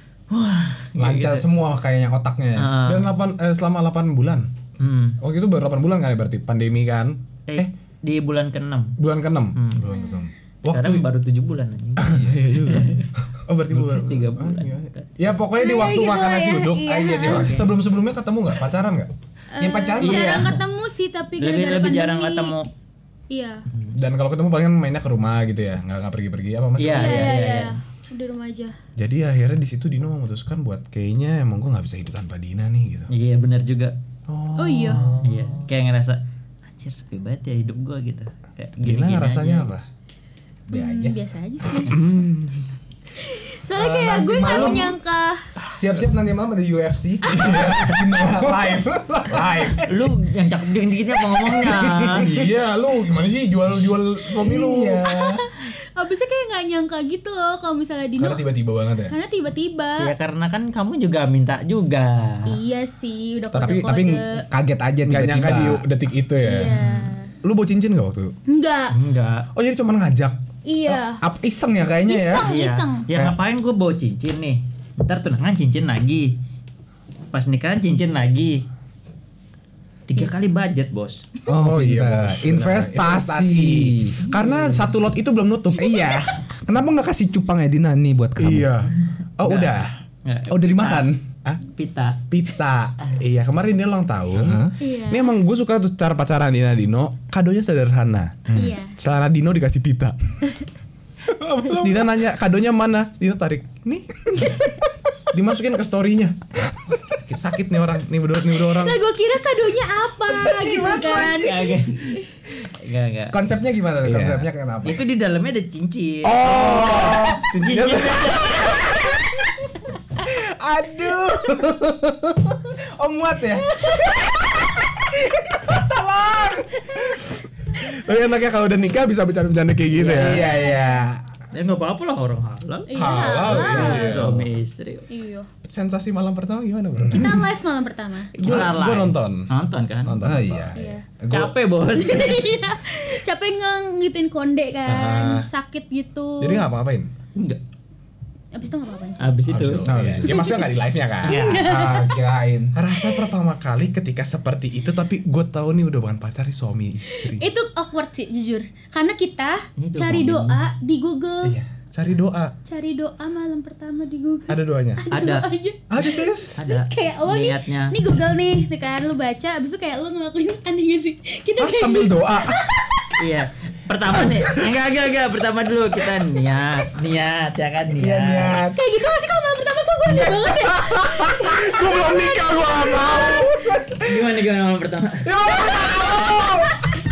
wah gitu. Iya, Lancar gitu. semua kayaknya otaknya ya. Ah. Dan 8 eh, selama 8 bulan. Hmm. Waktu itu baru 8 bulan kan ya berarti pandemi kan. eh, di bulan keenam Bulan ke-6. sekarang baru tujuh bulan anjing Hmm. Iya juga. Oh berarti bulan. tiga bulan Ya pokoknya di waktu makan nasi uduk. Iya, Sebelum-sebelumnya ketemu nggak? Pacaran nggak? Ya pacaran Jarang ketemu sih tapi lebih gara-gara lebih pandemi. jarang ketemu Iya. Dan kalau ketemu palingan mainnya ke rumah gitu ya, nggak nggak pergi-pergi apa mas? iya iya Iya, iya, iya. Udah rumah aja. Jadi akhirnya di situ Dino memutuskan buat kayaknya emang gue nggak bisa hidup tanpa Dina nih gitu. iya benar juga Oh, iya. Iya, kayak ngerasa anjir sepi banget ya hidup gua gitu. Kayak gini, Dina -gini rasanya aja. apa? Hmm, biasa aja sih. Soalnya kayak gue gak menyangka Siap-siap nanti malam ada UFC. live. Live. Lu yang cakep dikit dikitnya apa ngomongnya? iya, lu gimana sih jual-jual suami lu? Iya. Abisnya kayak gak nyangka gitu loh Kalau misalnya Dino Karena tiba-tiba banget ya. Karena tiba-tiba ya karena kan kamu juga minta juga. Iya sih Udah Tapi tapi kode-kode kaget aja Gak nyangka di tiba-tiba. detik itu ya. Iya. Lu bawa cincin gak waktu itu? Enggak Enggak. Oh jadi cuma ngajak. Iya Up iseng ya kayaknya ya. Iseng Iya. iseng Ya ngapain gua bawa cincin nih? Ntar tunangan cincin lagi. Pas nikahan cincin lagi. Tiga kali budget, Bos. Oh, benar. iya. Investasi. Karena satu lot itu belum nutup. iya. Kenapa nggak kasih cupang ya Dina nih buat kamu? Iya. Oh udah. Nggak, eh, Oh, udah dimakan. Hah? pita. Pizza. Iya, kemarin dia ulang tahun. Iya. Ini emang gue suka tuh cara pacaran Dina Dino. Kadonya sederhana. Iya Celana Dino dikasih pita. Terus Dina nanya kadonya mana? Terus Dina tarik. Nih. Dimasukin ke storynya. Sakit, sakit nih orang. Nih berdua nih berdua orang. Lah gue kira kadonya apa gitu kan Enggak, enggak. Enggak, enggak. Konsepnya gimana? Iya. Konsepnya kenapa? Itu di dalamnya ada cincin. Cincinnya Aduh. oh muat ya? Tapi enaknya kalau udah nikah bisa bercanda-bercanda kayak gitu ya. Iya iya. Ya nggak apa-apa lah orang halal. Iya Suami istri. Iya Sensasi malam pertama gimana, Bro? Kita live malam pertama Gua- live. gua nonton. Nonton kan? Nonton. Oh iya. Iya Capek bos. Iya Capek ngegituin konde kan Sakit gitu Jadi ngapa-ngapain? Enggak. Abis itu gak apa-apa sih Abis itu. Oh, iya. Ya maksudnya nggak di live-nya kan? Ah, kirain. Rasa pertama kali ketika seperti itu tapi gue tahu nih udah bukan pacar nih suami istri. Itu awkward sih jujur Karena kita Ini tuh cari doa di Google Iya. Cari doa. Cari doa malam pertama di Google Ada doanya. Ada. Doanya. Ada serius? Ada. Terus kayak lo nih, Niatnya. nih Google nih, nih kan lu baca, abis itu kayak lo ngelakuin aneh gak sih? Kita kayak Ah, gitu, Sambil doa. Iya. Pertama nih. Enggak enggak enggak. Pertama dulu kita niat, niat ya kan niat. Iya, niat. kayak gitu masih kalau malam pertama tuh gue aneh banget ya Gue belum nikah, gue gak mau. Gimana gimana malam pertama?